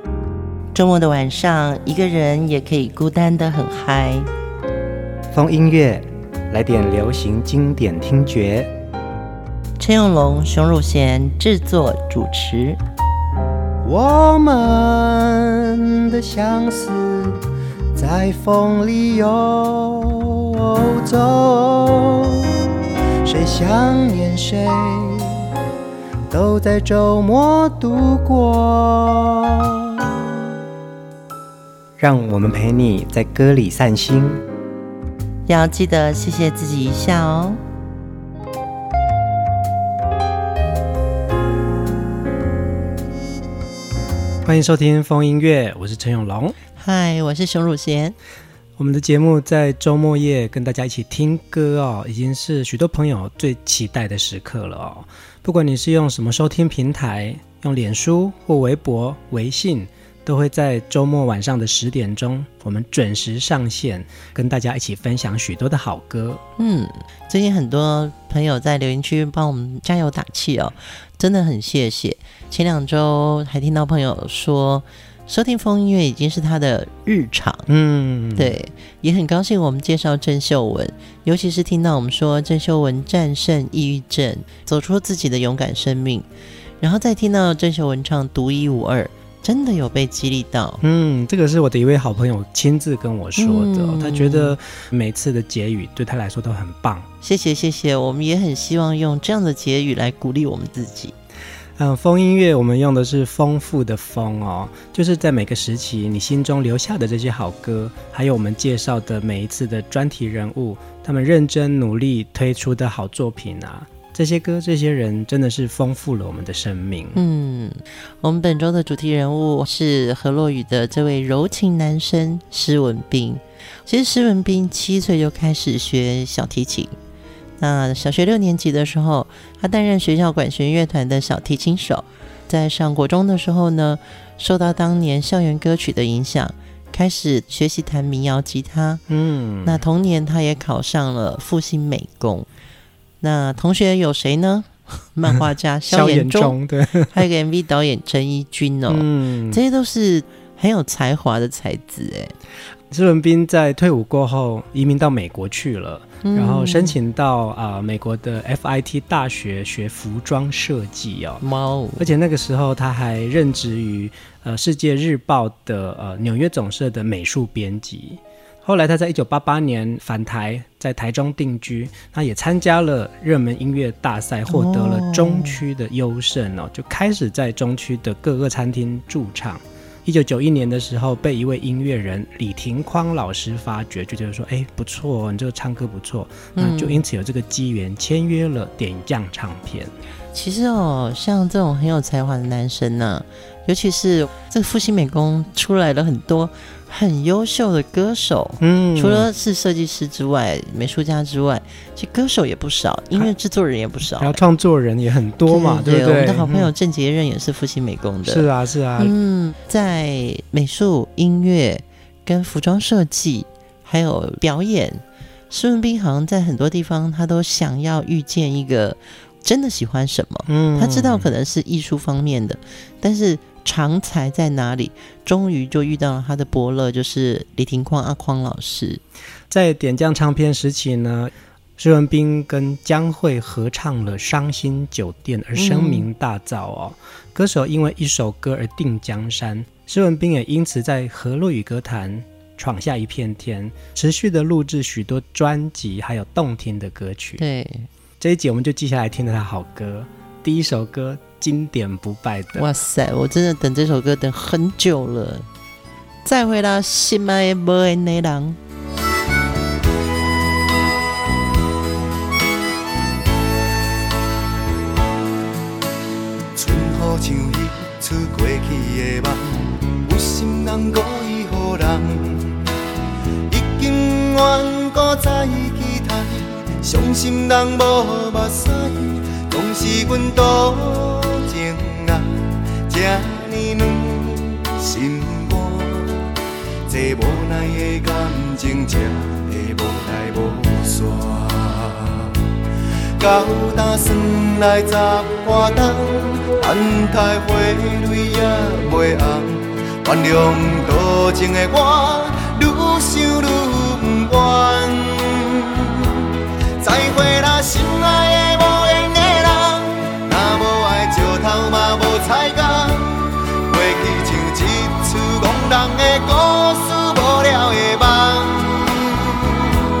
周末的晚上，一个人也可以孤单的很嗨。放音乐，来点流行经典听觉。陈永龙、熊汝贤制作主持。我们的相思在风里游走，谁想念谁？都在周末度过，让我们陪你在歌里散心，要记得谢谢自己一下哦。欢迎收听风音乐，我是陈永龙。嗨，我是熊汝贤。我们的节目在周末夜跟大家一起听歌哦，已经是许多朋友最期待的时刻了哦。不管你是用什么收听平台，用脸书或微博、微信，都会在周末晚上的十点钟，我们准时上线，跟大家一起分享许多的好歌。嗯，最近很多朋友在留言区帮我们加油打气哦，真的很谢谢。前两周还听到朋友说。收听风音乐已经是他的日常，嗯，对，也很高兴我们介绍郑秀文，尤其是听到我们说郑秀文战胜抑郁症，走出自己的勇敢生命，然后再听到郑秀文唱独一无二，真的有被激励到。嗯，这个是我的一位好朋友亲自跟我说的，嗯，他觉得每次的结语对他来说都很棒。谢谢谢谢，我们也很希望用这样的结语来鼓励我们自己。嗯，风音乐我们用的是丰富的丰哦，就是在每个时期你心中留下的这些好歌，还有我们介绍的每一次的专题人物，他们认真努力推出的好作品啊，这些歌、这些人真的是丰富了我们的生命。嗯，我们本周的主题人物是何洛雨的这位柔情男生施文斌。其实施文斌七岁就开始学小提琴。那小学六年级的时候，他担任学校管弦乐团的小提琴手。在上国中的时候呢，受到当年校园歌曲的影响，开始学习弹民谣吉他。嗯，那同年他也考上了复兴美工。那同学有谁呢？漫画家萧炎中，对，还有个 MV 导演陈一君哦。嗯，这些都是很有才华的才子哎。施文斌在退伍过后移民到美国去了。然后申请到啊、呃、美国的 FIT 大学学服装设计哦，猫，而且那个时候他还任职于呃世界日报的呃纽约总社的美术编辑。后来他在一九八八年返台，在台中定居，他也参加了热门音乐大赛，获得了中区的优胜哦，就开始在中区的各个餐厅驻唱。一九九一年的时候，被一位音乐人李廷匡老师发掘，就觉得说：“哎，不错，你这个唱歌不错。”那就因此有这个机缘签约了点将唱片。其实哦，像这种很有才华的男生呢、尤其是这个复兴美工出来了很多。很优秀的歌手，嗯，除了是设计师之外，美术家之外，其实歌手也不少，音乐制作人也不少，然后创作人也很多嘛，对，对，对，对？不对？我们的好朋友郑捷任也是复兴美工的，是啊，是啊，嗯，在美术、音乐跟服装设计，还有表演，施文斌好像在很多地方，他都想要遇见一个真的喜欢什么，嗯，他知道可能是艺术方面的，但是。长才在哪里？终于就遇到了他的伯乐，就是李廷匡阿匡老师。在点将唱片时期呢，施文斌跟江蕙合唱了《伤心酒店》而声名大噪哦。嗯、歌手因为一首歌而定江山，施文斌也因此在河洛语歌坛闯下一片天，持续的录制许多专辑，还有动听的歌曲。对，这一集我们就记下来听了他好歌。第一首歌。经典不败的，哇塞！我真的等这首歌等很久了。再回到，心爱的无缘的人。春雨像溢出过去的梦，有心人故意予人，已经怨故再期待，伤心人无目屎，拢是阮多。无奈的感情，这会无来无散。高打算来十外冬，等待花蕊也袂红，原谅多情的我，愈想愈不愿。再会啦，心爱的无缘的人，若无爱石头嘛无彩工，